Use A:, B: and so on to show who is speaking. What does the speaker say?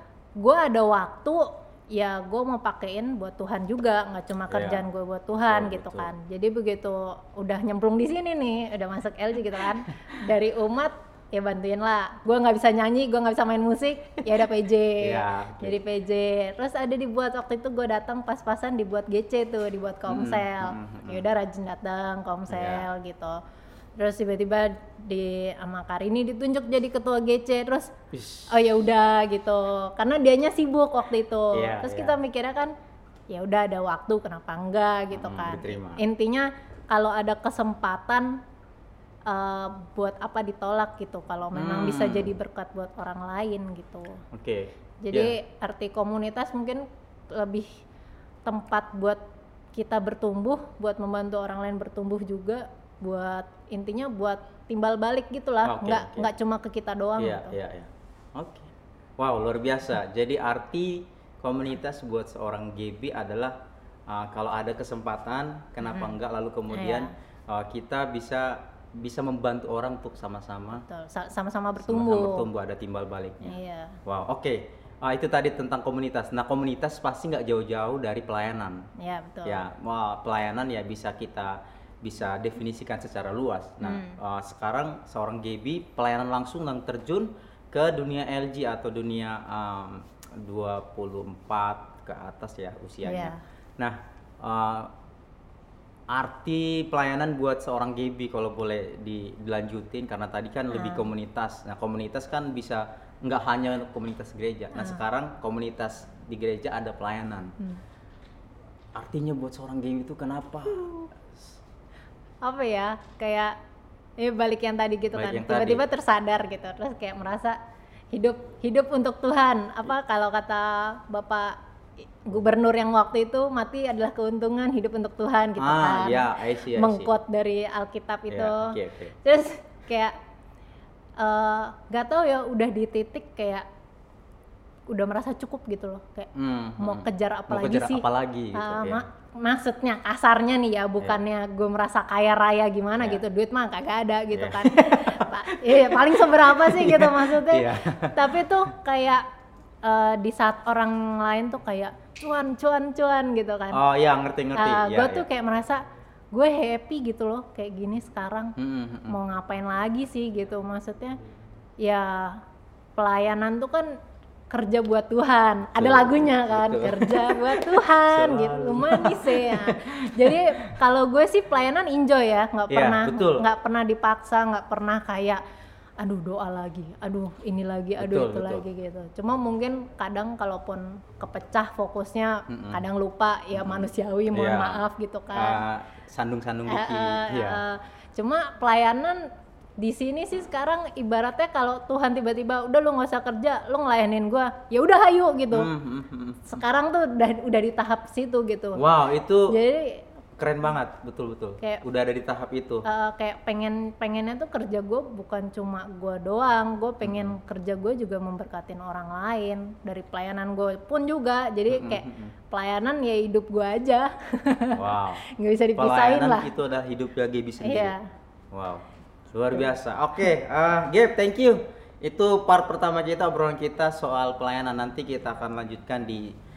A: gue ada waktu ya gue mau pakein buat Tuhan juga nggak cuma
B: Iya.
A: kerjaan gue buat Tuhan
B: Betul,
A: gitu
B: betul.
A: kan. Jadi begitu udah nyemplung di sini nih udah masuk LG gitu kan dari umat ya bantuin lah. Gue nggak bisa nyanyi gue nggak bisa main musik ya ada PJ
B: Iya, oke.
A: jadi PJ terus ada dibuat waktu itu gue datang pas-pasan dibuat GC tuh dibuat komsel.
B: hmm, hmm,
A: ya udah rajin datang komsel gitu terus tiba-tiba di sama Karini ditunjuk jadi ketua GC terus
B: Ish.
A: oh ya udah gitu karena dianya sibuk waktu itu
B: Iya,
A: terus
B: iya.
A: kita mikirnya kan ya udah ada waktu kenapa enggak gitu
B: Hmm,
A: kan
B: diterima.
A: intinya kalau ada kesempatan eh, buat apa ditolak gitu kalau memang bisa
B: Hmm.
A: jadi berkat buat orang lain gitu
B: Oke.
A: jadi
B: Ya.
A: arti komunitas mungkin lebih tempat buat kita bertumbuh buat membantu orang lain bertumbuh juga buat intinya buat timbal balik gitulah
B: Oke,
A: nggak
B: oke.
A: nggak cuma ke kita doang
B: Iya,
A: gitu
B: iya, iya. Oke. Wow, luar biasa. Jadi arti komunitas buat seorang GB adalah uh, kalau ada kesempatan, kenapa enggak lalu kemudian uh, kita bisa bisa membantu orang untuk sama-sama
A: Betul. Sa- sama-sama
B: sama-sama
A: bertumbuh.
B: bertumbuh ada timbal baliknya.
A: Iya.
B: Wow, oke. Ah, itu tadi tentang komunitas. Nah, komunitas pasti nggak jauh-jauh dari pelayanan.
A: Iya, betul.
B: Ya, wah, pelayanan ya bisa kita bisa definisikan secara luas. Nah,
A: Hmm.
B: ah, sekarang seorang GB pelayanan langsung yang terjun ke dunia LG atau dunia um, 24 ke atas ya usianya.
A: Iya.
B: Nah, ah, arti pelayanan buat seorang GB kalau boleh di- dilanjutin karena tadi kan lebih
A: Hmm.
B: komunitas. Nah, komunitas kan bisa nggak hanya komunitas gereja. Nah, sekarang komunitas di gereja ada pelayanan.
A: Hmm.
B: Artinya buat seorang GB itu kenapa?
A: Apa ya? Kayak ya balik yang tadi gitu
B: Balik
A: kan. Tiba-tiba tersadar gitu. Terus kayak merasa hidup hidup untuk Tuhan. Apa kalau kata Bapak gubernur yang waktu itu mati adalah keuntungan hidup untuk Tuhan gitu
B: ah,
A: kan.
B: ya, I see, I see.
A: Mengquote dari Alkitab
B: Ya,
A: itu.
B: oke, oke.
A: Terus kayak eh nggak tahu ya udah di titik kayak udah merasa cukup gitu loh kayak
B: Hmm,
A: mau
B: hmm.
A: kejar
B: Mau
A: apa lagi
B: kejar
A: sih
B: apa lagi gitu,
A: Ah,
B: ya.
A: ma- maksudnya kasarnya nih ya bukannya gue merasa kaya raya gimana
B: Iya.
A: gitu duit mah kagak ada gitu
B: Iya.
A: kan Pa- iya paling seberapa sih gitu maksudnya
B: Iya.
A: tapi tuh kayak eh, di saat orang lain tuh kayak cuan cuan cuan gitu kan
B: Oh, ya ngerti-ngerti.
A: Ah,
B: ya,
A: gue
B: ya.
A: tuh kayak merasa gue happy gitu loh kayak gini sekarang
B: hmm, hmm.
A: mau ngapain lagi sih gitu maksudnya ya pelayanan tuh kan kerja buat Tuhan ada lagunya kan
B: betul.
A: kerja buat Tuhan
B: Selalu.
A: gitu manis ya jadi kalau gue sih pelayanan enjoy ya nggak
B: Iya,
A: pernah
B: betul.
A: nggak pernah dipaksa nggak pernah kayak aduh doa lagi aduh ini lagi aduh
B: Betul,
A: itu
B: betul.
A: lagi gitu cuma mungkin kadang kalaupun kepecah fokusnya
B: Mm-mm.
A: kadang lupa ya manusiawi mohon
B: Iya.
A: maaf gitu kan
B: Ah, sandung-sandung
A: Eh,
B: dikit.
A: eh,
B: Iya.
A: eh, Cuma pelayanan di sini sih sekarang ibaratnya kalau Tuhan tiba-tiba udah lu nggak usah kerja, lu ngelayanin gua, ya udah hayu gitu.
B: Hmm, hmm, hmm.
A: Sekarang tuh udah udah di tahap situ gitu.
B: Wow, itu
A: Jadi
B: keren banget, betul-betul.
A: Kayak-
B: Udah ada di tahap itu.
A: eh, kayak pengen pengennya tuh kerja gue bukan cuma gua doang, gue pengen kerja gue juga memberkatin orang lain dari pelayanan gue pun juga. Jadi kayak pelayanan ya hidup gua aja,
B: Wow.
A: nggak bisa dipisahin
B: Pelayanan
A: lah.
B: itu adalah hidup Gaby sendiri.
A: Iya.
B: Wow, luar biasa. Oke, eh Gabe, thank you. Itu part pertama kita obrolan kita soal pelayanan. Nanti kita akan lanjutkan di